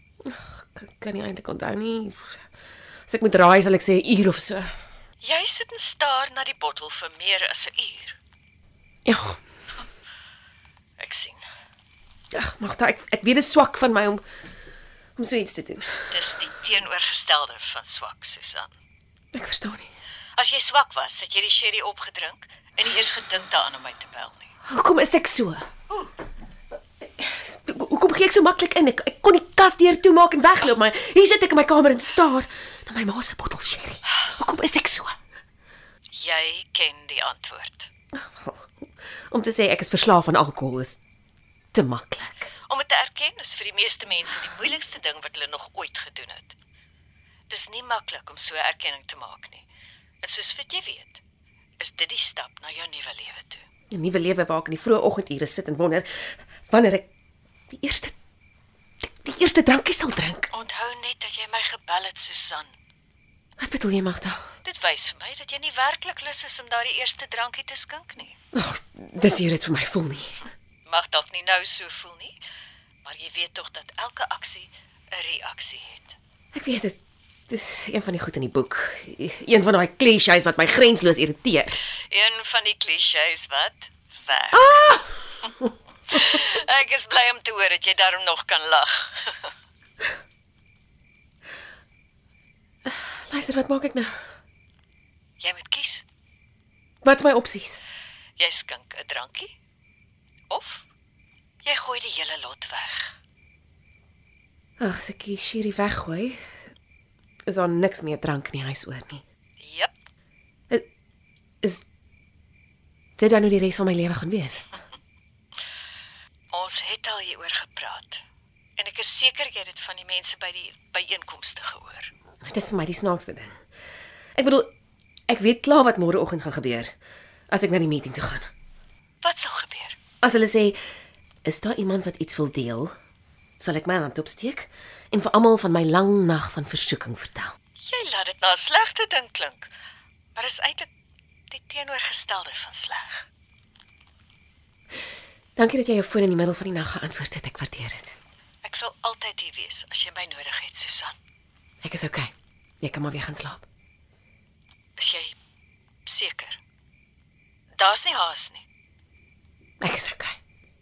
ek kan nie eintlik onthou nie. As ek moet raai, sal ek sê 'n uur of so. Jy sit en staar na die bottel vir meer as 'n uur. Ja, Ek sien. Ag, Magda, ek ek weet dit is swak van my om om so iets te doen. Dis die teenoorgestelde van swak, Susan. Ek verstaan nie. As jy swak was, het jy die sherry opgedrink en nie eers gedink daaraan om my te bel nie. Hoekom is ek so? Hoekom gee ek so maklik in? Ek, ek kon die kas deur toemaak en wegloop, maar hier sit ek in my kamer en staar na my ma se bottel sherry. Hoekom is ek so? Jy ken die antwoord. Om te sê ek is verslaaf aan alkohol is te maklik. Om dit te erken is vir die meeste mense die moeilikste ding wat hulle nog ooit gedoen het. Dis nie maklik om so 'n erkenning te maak nie. En soos wat jy weet, is dit die stap na jou nuwe lewe toe. 'n Nuwe lewe waar ek in die vroeë oggendure sit en wonder wanneer ek die eerste die eerste drankie sal drink. Onthou net dat jy my gebel het, Susan. Wat bedoel jy, Magda? Dit wys vir my dat jy nie werklik lus is om daardie eerste drankie te skink nie. Ag, dis hier dit vir my voel nie. Mag dalk nie nou so voel nie, maar jy weet tog dat elke aksie 'n reaksie het. Ek weet dit dis een van die goed in die boek. Een van daai klisjées wat my grensloos irriteer. Een van die klisjées wat weg. Ek is bly om te hoor dat jy daarom nog kan lag. Luister, wat maak ek nou? Jy moet kies. Wat is my opsies? Jy skink 'n drankie of jy gooi die hele lot weg. Ag, as ek die sherry weggooi, is daar niks meer drank in die huis oor nie. Jep, Is dit dan hoe die res van my lewe gaan wees? ons het al hieroor gepraat. En ek is seker jy het dit van die mense by die byeenkomste gehoor. Dit is vir my die snaakste ding. Ek bedoel, ek weet klaar wat môreoggend gaan gebeur as ek na die meeting toe gaan. Wat sal gebeur? As hulle sê, "Is daar iemand wat iets wil deel?" sal ek my hand opsteek en vir almal van my lang nag van versoeking vertel. Jy laat dit na 'n slegte ding klink, maar is eintlik die teenoorgestelde van sleg. Dankie dat jy jou foon in die middel van die nag geantwoord het. Ek waardeer dit. Ek sal altyd hier wees as jy my nodig het, Susan. Ek is oukei. Okay. Jy kan maar weer gaan slaap. Is jy seker? Daar's nie haas nie. Ek is okay.